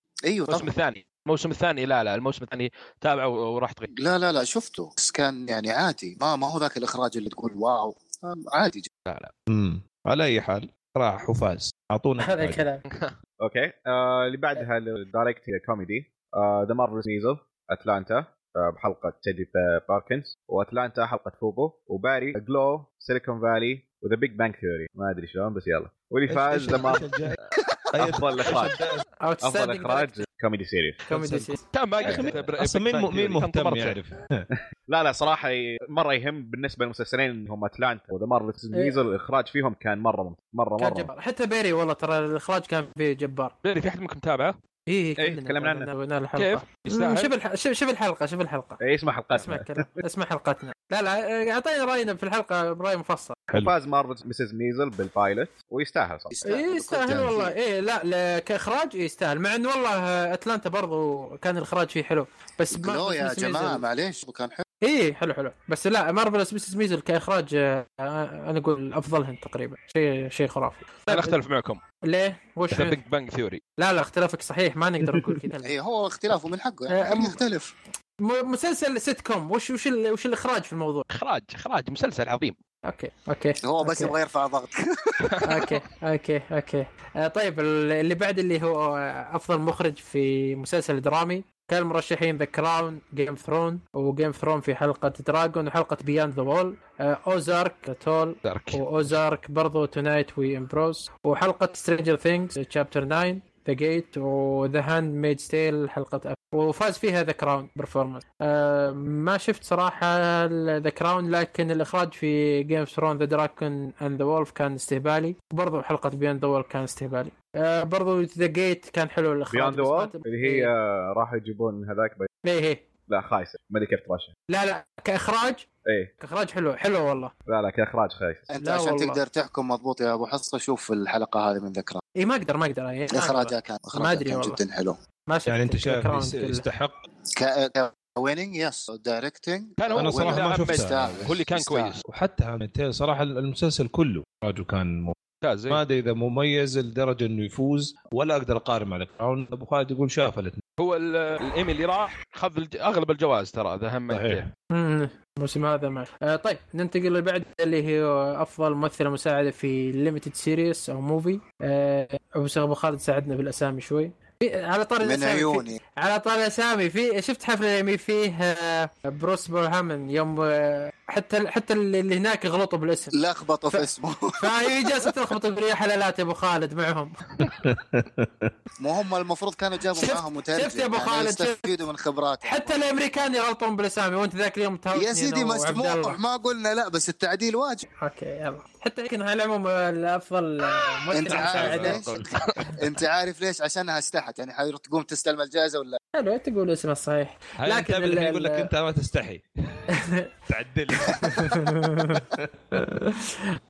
ايوه الموسم طبعا الثاني الموسم الثاني لا لا الموسم الثاني تابعه وراح تغير لا لا لا شفته بس كان يعني عادي ما ما هو ذاك الاخراج اللي تقول واو عادي جدا امم على اي حال راح وفاز اعطونا نعم، هذا حاجة. الكلام اوكي آه، اللي بعدها الدايركت كوميدي ذا مارفلز ميزل اتلانتا آه، بحلقه تيدي با- باركنز واتلانتا حلقه فوبو وباري جلو سيليكون فالي وذا بيج بانك ثيوري ما ادري شلون بس يلا واللي إيش- فاز إيش- ذا مارفلز إيش الجائزة؟ افضل اخراج افضل Outstanding اخراج كوميدي سيريس كوميدي سي- تم ما يا أخي، قلت برا- اصلا مين بيج مين بانج ثيوري، كان مهتم يعني؟ طبرت. يعرف لا لا صراحه ي- مره يهم بالنسبه للمسلسلين اللي هم اتلانتا وذا مارفلز إيه. ديزل الاخراج فيهم كان مره ممتاز مره كان مره جبار حتى بيري والله ترى الاخراج كان فيه جبار بيري في احد منكم تابعه؟ اي إيه، تكلمنا عنه. سوينا له كيف؟ حلقه يستاهل؟ شوف الح- شوف شوف الحلقه شوف الحلقه إيه، اسمع حلقات اسمع كلام اسمع حلقتنا لا لا اعطينا راينا في الحلقه راي مفصل حلو. فاز مارفلز مسز ميزل بالبايلوت ويستاهل صراحه إيه، يستاهل كان والله فيه. اي لا لا كاخراج يستاهل مع انه والله آه، اتلانتا برضو كان الاخراج فيه حلو بس جلو يا جماعه معليش كان حلو اي حلو حلو بس لا مارفلس ميسز ميزل كاخراج آه، آه، انا اقول افضلهم تقريبا شيء شيء خرافي انا اختلف معكم ليه؟ وش ذا بيج بانج ثيوري لا لا اختلافك صحيح ما نقدر نقول كذا اي إيه، هو اختلافه من حقه آه، يعني أم- يختلف م- مسلسل سيت كوم وش وش ال- وش الاخراج في الموضوع؟ اخراج اخراج مسلسل عظيم اوكي اوكي هو بس أوكي. يبغى يرفع ضغط اوكي اوكي اوكي آه، طيب ال- اللي بعد اللي هو آه، افضل مخرج في مسلسل درامي كان المرشحين ذا كراون جيم ثرون وجيم ثرون في حلقه دراجون وحلقه بياند ذا وول اوزارك آه، تول دارك واوزارك برضو تونايت وي امبروز وحلقه سترينجر ثينجز تشابتر 9 ذا جيت وذا هاند ميد ستيل حلقه أف... وفاز فيها ذا كراون برفورمانس أه ما شفت صراحه ذا كراون لكن الاخراج في جيم اوف ثرون ذا دراكون اند ذا وولف كان استهبالي وبرضو حلقه بيان ذا وولف كان استهبالي أه برضو ذا جيت كان حلو الاخراج بيوند ذا بس ما وول تب- اللي هي آه، راح يجيبون هذاك بي- ايه إيه. لا خايسه ما ادري كيف ترشح لا لا كاخراج ايه كاخراج حلو حلو والله لا لا كاخراج خايس انت لا عشان والله. تقدر تحكم مضبوط يا ابو حصه شوف الحلقه هذه من ذكرى اي ما اقدر ما اقدر إيه، ما أقدر. اخراجها كان ما اخراجها أدري كان والله. جدا حلو ما شفت يعني انت The شايف Crown يس- كله. يستحق uh, كوينينج يس دايركتنج كان هو أنا صراحة ما شفته. هو اللي كان كويس وحتى عن- صراحه المسلسل كله اخراجه كان مو- ممتاز ما إيه. ادري اذا مميز لدرجه انه يفوز ولا اقدر اقارن مع الكراون ابو خالد يقول شاف الاثنين هو ال- الايمي اللي راح خذ الج- اغلب الجوائز ترى ذا هم صحيح امم الموسم هذا ما آه طيب ننتقل اللي بعد اللي هي افضل ممثله مساعده في ليمتد سيريس او موفي آه ابو سعد- ابو خالد ساعدنا بالاسامي شوي في- على طار من الاسامي في- عيوني على طار الاسامي في شفت حفله الانمي فيه آه بروس برهامن يوم آه حتى حتى اللي هناك غلطوا بالاسم لخبطه ف- في اسمه فهي جالسه تلخبط برياح حلالات يا ابو خالد معهم مو هم المفروض كانوا جابوا شفت- معاهم مترجم شفت يا أبو يعني خالد، شفت. يستفيدوا من خبراته حتى الامريكان يغلطون بالاسامي وانت ذاك اليوم تهاوشني يا سيدي أنا وعبد مسموح الله. ما قلنا لا بس التعديل واجب اوكي يلا حتى يمكن على العموم آه، الافضل آه، ممثله انت عارف مساعده ليش؟ انت عارف ليش؟ عشانها استحت يعني حيروح تقوم تستلم الجائزه ولا حلو تقول اسمه الصحيح لكن لكن ال- يقول لك ال- انت ما تستحي تعدل